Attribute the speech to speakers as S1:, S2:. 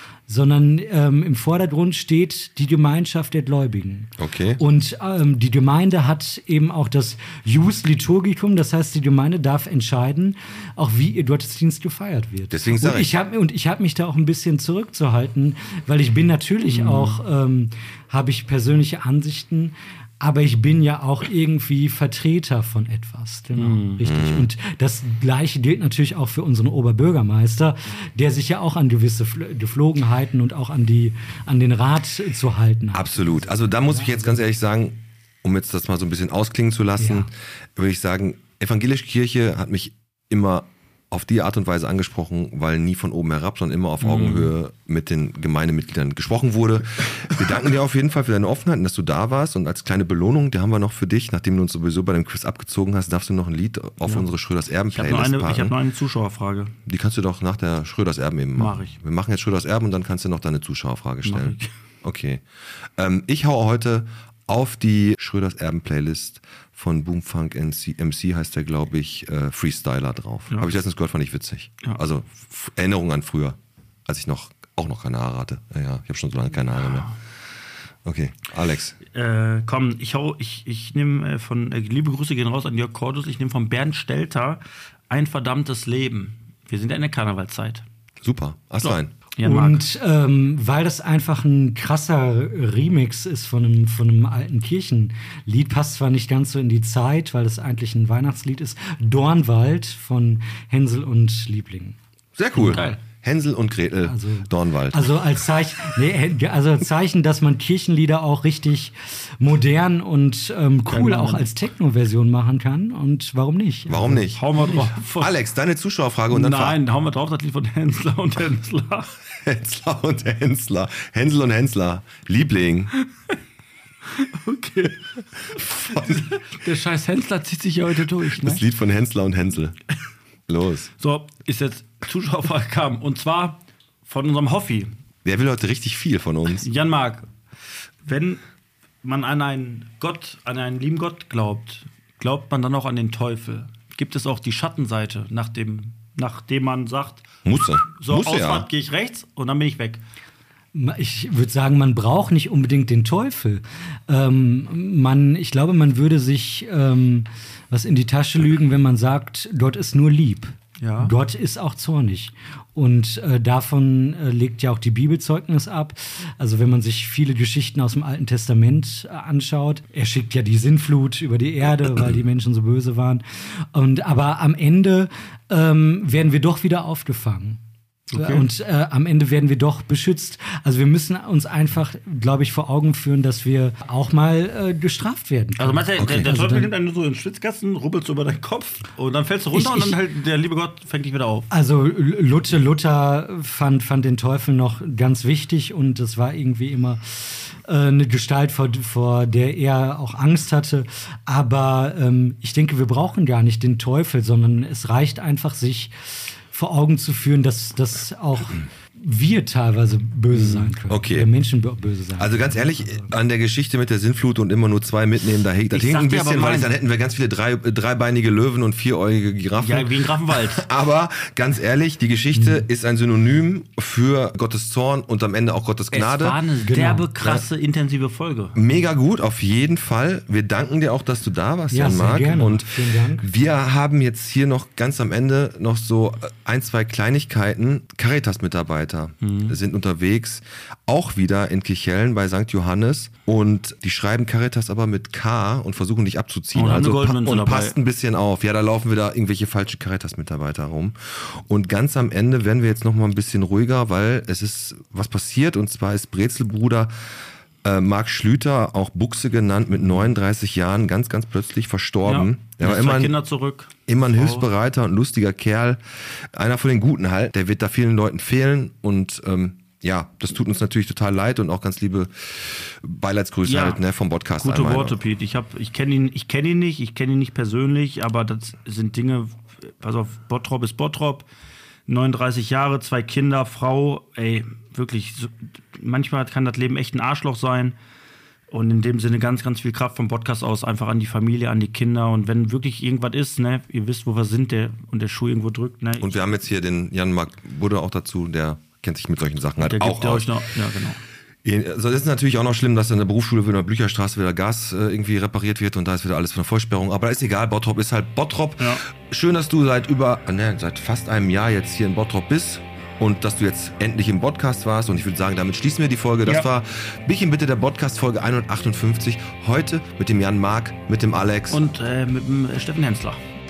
S1: sondern ähm, im Vordergrund steht die Gemeinschaft der Gläubigen.
S2: Okay.
S1: Und ähm, die Gemeinde hat eben auch das Jus Liturgiae Liturgikum, das heißt, die Gemeinde darf entscheiden, auch wie ihr Gottesdienst gefeiert wird.
S2: Deswegen sag
S1: und
S2: ich.
S1: ich hab, und ich habe mich da auch ein bisschen zurückzuhalten, weil ich bin natürlich
S2: Mhm.
S1: auch, ähm, habe ich persönliche Ansichten, aber ich bin ja auch irgendwie Vertreter von etwas. Genau,
S2: Mhm.
S1: richtig. Und das Gleiche gilt natürlich auch für unseren Oberbürgermeister, der sich ja auch an gewisse Fl- Geflogenheiten und auch an, die, an den Rat zu halten hat.
S2: Absolut. Also da muss ich jetzt ganz ehrlich sagen, um jetzt das mal so ein bisschen ausklingen zu lassen, würde ich sagen, evangelische Kirche hat mich immer auf die Art und Weise angesprochen, weil nie von oben herab, sondern immer
S3: Mhm.
S2: auf Augenhöhe mit den Gemeindemitgliedern gesprochen wurde. Wir danken dir auf jeden Fall für deine Offenheit und dass du da warst und als kleine Belohnung, die haben wir noch für dich, nachdem du uns sowieso bei dem Quiz abgezogen hast, darfst du noch ein Lied auf unsere Schröders Erben
S3: Ich habe noch,
S2: Playlist
S3: eine- ich hab
S2: packen.
S3: noch eine Zuschauerfrage.
S2: Die kannst du doch nach der Schröders Erben eben machen.
S3: Mach ich.
S2: Wir machen jetzt Schröders Erben und dann kannst du noch deine Zuschauerfrage stellen.
S3: ich.
S2: Okay. Ähm, ich hau heute auf die Schröders Erben Playlist von Boomfunk MC, MC heißt der, glaube ich, äh, Freestyler drauf. Habe ich letztens gehört, fand ich witzig.
S3: Ja.
S2: Also F- Erinnerung an früher, als ich noch auch noch keine Haare hatte. Ja, Ja, ich habe schon so lange keine Haare mehr. Okay, Alex.
S3: Äh, komm, ich hau, ich, ich nehme äh, von, äh, liebe Grüße gehen raus an Jörg Cordus, ich nehme von Bernd Stelter ein verdammtes Leben. Wir sind ja in der Karnevalszeit.
S2: Super. Ast rein.
S3: Jan Mark.
S1: Und ähm, weil das einfach ein krasser Remix ist von einem, von einem alten Kirchenlied, passt zwar nicht ganz so in die Zeit, weil das eigentlich ein Weihnachtslied ist, Dornwald von Hänsel und Liebling.
S2: Sehr cool.
S3: Geil.
S2: Hänsel und Gretel, Dornwald.
S1: Also als Zeichen, nee, also als Zeichen, dass man Kirchenlieder auch richtig modern und ähm, cool
S3: Dann-
S1: auch als Techno-Version machen kann. Und warum nicht?
S2: Warum nicht?
S3: Hauen wir drauf.
S2: Alex, deine Zuschauerfrage und dann ver-
S3: Nein, hauen wir drauf, das Lied von Hensler und Hensler.
S2: Hensler und Hensler. Hänsel und Hensler. Liebling.
S3: Okay. Der scheiß Hensler zieht sich ja heute durch. Ne?
S2: Das Lied von Hensler und Hänsel. Los.
S3: So, ist jetzt Zuschauerfrage kam. Und zwar von unserem Hoffi,
S2: Der will heute richtig viel von uns.
S3: Jan Mark. Wenn man an einen Gott, an einen lieben Gott glaubt, glaubt man dann auch an den Teufel. Gibt es auch die Schattenseite, nachdem, nachdem man sagt,
S2: Muss er.
S3: so
S2: Muss er
S3: Ausfahrt
S2: ja.
S3: gehe ich rechts und dann bin ich weg.
S1: Ich würde sagen, man braucht nicht unbedingt den Teufel. Ähm, man, ich glaube, man würde sich ähm, was in die Tasche lügen, wenn man sagt, Gott ist nur lieb.
S3: Ja.
S1: Gott ist auch zornig. Und äh, davon äh, legt ja auch die Bibel Zeugnis ab. Also wenn man sich viele Geschichten aus dem Alten Testament äh, anschaut, er schickt ja die Sinnflut über die Erde, weil die Menschen so böse waren. Und aber am Ende ähm, werden wir doch wieder aufgefangen. Und äh, am Ende werden wir doch beschützt. Also wir müssen uns einfach, glaube ich, vor Augen führen, dass wir auch mal äh, gestraft werden.
S3: Also
S1: können.
S3: meinst du, der, der
S1: Also
S3: Teufel
S1: dann-
S3: nimmt einen so in den Schwitzkasten, rubbelt so über deinen Kopf und dann fällst du runter
S1: Ich-
S3: und
S1: ich-
S3: dann halt der liebe Gott fängt dich wieder auf.
S1: Also L- Luther, Luther fand, fand den Teufel noch ganz wichtig und das war irgendwie immer äh, eine Gestalt, vor, vor der er auch Angst hatte. Aber ähm, ich denke, wir brauchen gar nicht den Teufel, sondern es reicht einfach, sich vor Augen zu führen, dass, dass auch wir teilweise böse sein können.
S2: Okay.
S1: Oder Menschen bö- böse sein.
S2: Also ganz ehrlich, an der Geschichte mit der Sinnflut und immer nur zwei mitnehmen, da hängt das
S3: Ich
S2: hängt
S3: sag
S2: ein
S3: dir aber
S2: bisschen, weil
S3: mein-
S2: dann hätten wir ganz viele drei, dreibeinige Löwen und vieräugige Giraffen.
S3: Ja, wie ein Grafenwald.
S2: Aber ganz ehrlich, die Geschichte ist ein Synonym für Gottes Zorn und am Ende auch Gottes Gnade.
S3: Es war eine
S1: Genau.
S3: derbe, krasse, intensive Folge.
S2: Mega gut, auf jeden Fall. Wir danken dir auch, dass du da warst,
S1: Ja,
S2: Jan
S1: sehr
S2: Marc.
S1: gerne.
S2: Und
S1: Vielen Dank.
S2: wir haben jetzt hier noch ganz am Ende noch so ein, zwei Kleinigkeiten. Caritas-Mitarbeiter sind unterwegs, auch wieder in Kichellen bei St. Johannes. Und die schreiben Caritas aber mit K und versuchen dich abzuziehen.
S3: Oh, da haben
S2: also
S3: wir
S2: pa
S3: Goldmünze
S2: und
S3: dabei.
S2: passt ein bisschen auf. Ja, da laufen wieder irgendwelche falsche Caritas-Mitarbeiter rum. Und ganz am Ende werden wir jetzt noch mal ein bisschen ruhiger, weil es ist was passiert. Und zwar ist Brezelbruder äh, Marc Schlüter, auch Buchse genannt, mit 39 Jahren ganz, ganz plötzlich verstorben.
S3: Ja.
S2: Er war
S3: Lässt
S2: immer
S3: zwei
S2: ein,
S3: Kinder zurück.
S2: immer ein hilfsbereiter und lustiger Kerl. Einer von den Guten halt. Der wird da vielen Leuten fehlen und ähm, ja, das tut uns natürlich total leid und auch ganz liebe Beileidsgrüße
S3: Ja.
S2: halt ne, vom Podcast.
S3: Gute
S2: einmal.
S3: Worte, Pete. Ich, hab- ich kenne ihn, ich kenn ihn nicht, ich kenne ihn nicht persönlich, aber das sind Dinge, pass auf, Bottrop ist Bottrop, 39 Jahre, zwei Kinder, Frau, ey, wirklich, so, manchmal kann das Leben echt ein Arschloch sein. Und in dem Sinne ganz, ganz viel Kraft vom Podcast aus, einfach an die Familie, an die Kinder. Und wenn wirklich irgendwas ist, ne, ihr wisst, wo wir sind, der und der Schuh irgendwo drückt, ne,
S2: Und wir haben jetzt hier den Jan-Marc Budde auch dazu, der kennt sich mit solchen Sachen halt
S3: der
S2: auch
S3: gibt ja
S2: aus.
S3: euch noch. Ja, genau.
S2: Also es ist natürlich auch noch schlimm, dass in der Berufsschule wieder Blücherstraße wieder Gas äh, irgendwie repariert wird und da ist wieder alles von der Vollsperrung. Aber ist egal, Bottrop ist halt Bottrop.
S3: Ja.
S2: Schön, dass du seit über, ah, ne, seit fast einem Jahr jetzt hier in Bottrop bist und dass du jetzt endlich im Podcast warst. Und ich würde sagen, damit schließen wir die Folge. Das
S3: Ja.
S2: war Bichin bitte der Podcast Folge 158. Heute mit dem Jan Mark, mit dem Alex.
S3: Und äh, mit dem äh, Steffen Hensler.